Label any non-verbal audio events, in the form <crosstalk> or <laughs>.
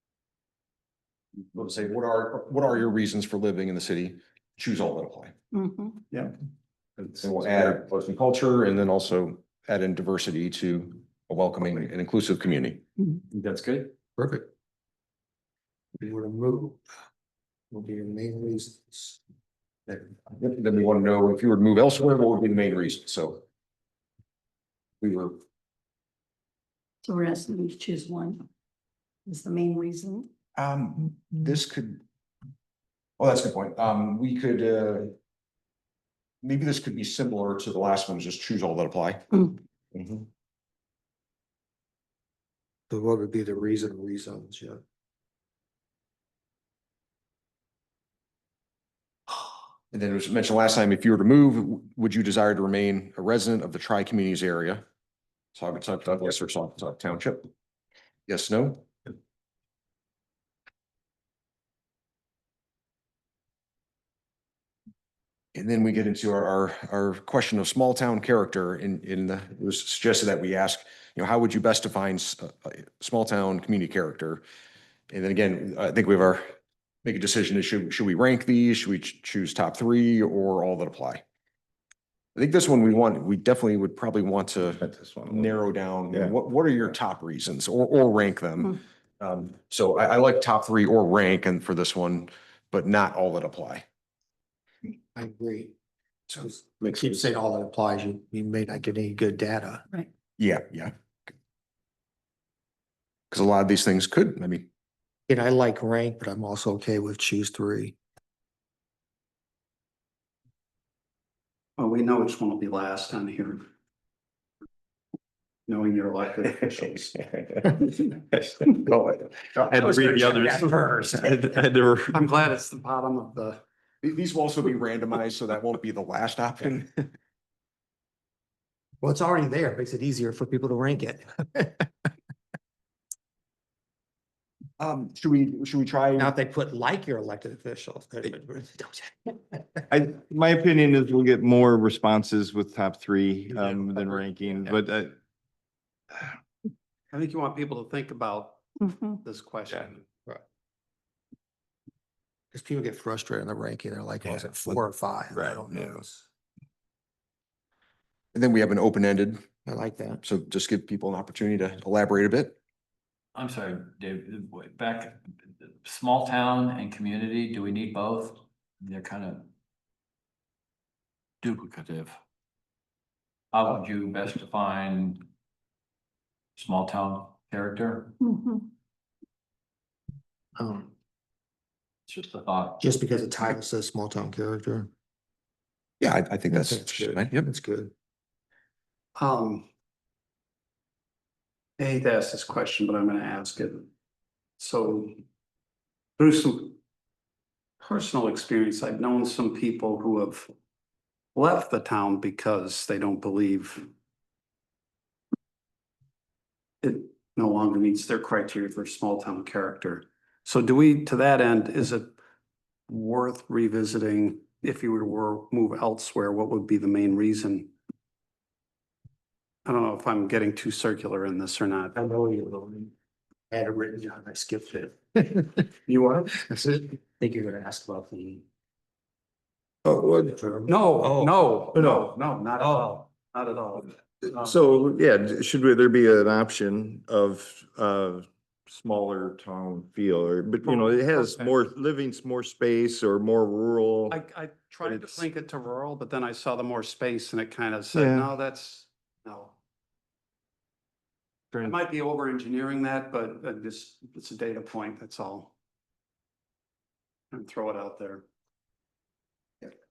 Let's say, what are, what are your reasons for living in the city? Choose all that apply. Mhm. It's- And we'll add arts and culture and then also add in diversity to a welcoming and inclusive community. That's good. Mm-hmm. Perfect. We were to move. Will be your main reasons. Then we want to know if you were to move elsewhere, what would be the main reason? So. We were, So we're asking you to choose one. Is the main reason. um, this could. Well, that's a good point. Um, we could, uh. Maybe this could be similar to the last one, just choose all that apply. Mm. Mhm. So what would be the reason, reasons, yeah? And then it was mentioned last time, if you were to move, w- would you desire to remain a resident of the tri-communities area? So I would talk about Western Saugatuck Township. Yes, no? And then we get into our, our, our question of small town character in, in the, it was suggested that we ask, you know, how would you best define s- uh, uh, small town community character? And then again, I think we have our make a decision, is should, should we rank these? Should we ch- choose top three or all that apply? I think this one we want, we definitely would probably want to Cut this one a little. narrow down, you know, Yeah. what, what are your top reasons or, or rank them? Um, so I, I like top three or rank and for this one, but not all that apply. I agree. So we keep saying all "Oh, that applies, you, you may not get any good data. Yeah, yeah. Cause a lot of these things could, I mean, And I like rank, but I'm also okay with choose three. Well, we know which one will be last on here. Knowing your elected <laughs> officials. Had to read the others. <laughs> Had- had to re- I'm glad it's the bottom of the. th- these will also be randomized, so that won't be the last option. <laughs> Well, it's already there, makes it easier for people to rank it. <laughs> Um, should we, should we try? Now, if they put like your elected officials. <laughs> I, my opinion is we'll get more responses with top three, um, than ranking, but, uh, I think you want people to think about Mhm. this question. Because people get frustrated in the ranking, they're like, Yeah. was it four or five? I Right, don't yeah. know. And then we have an open-ended, I like that. so just give people an opportunity to elaborate a bit. I'm sorry, Dave, uh, w- back, small town and community, do we need both? They're kind of duplicative. How would you best define small town character? Mhm. Um, It's just a thought. just because the title says small town character. Yeah, I, I think that's, good. fine. yep, That's good. Um. I hate to ask this question, but I'm gonna ask it. So. Through some. Personal experience, I've known some people who have. Left the town because they don't believe. It no longer meets their criteria for small town character. So do we, to that end, is it? Worth revisiting if you were to wor- move elsewhere, what would be the main reason? I don't know if I'm getting too circular in this or not. I know you, Lily. I had it written down, I skipped <laughs> it. You are? That's it. I think you're gonna ask about the. Oh, well, No. No, Oh. no, no, no, not at all, not at all. Um, so, yeah, d- should we- there be an option of, uh, smaller town feel or, but you know, it has Okay. more, living, more space or more rural. I, I tried to It's- link it to rural, but then I saw the more space and it kind of said, Yeah. no, that's, no. I might be over engineering that, but uh, this, it's a data point, that's all. And throw it out there.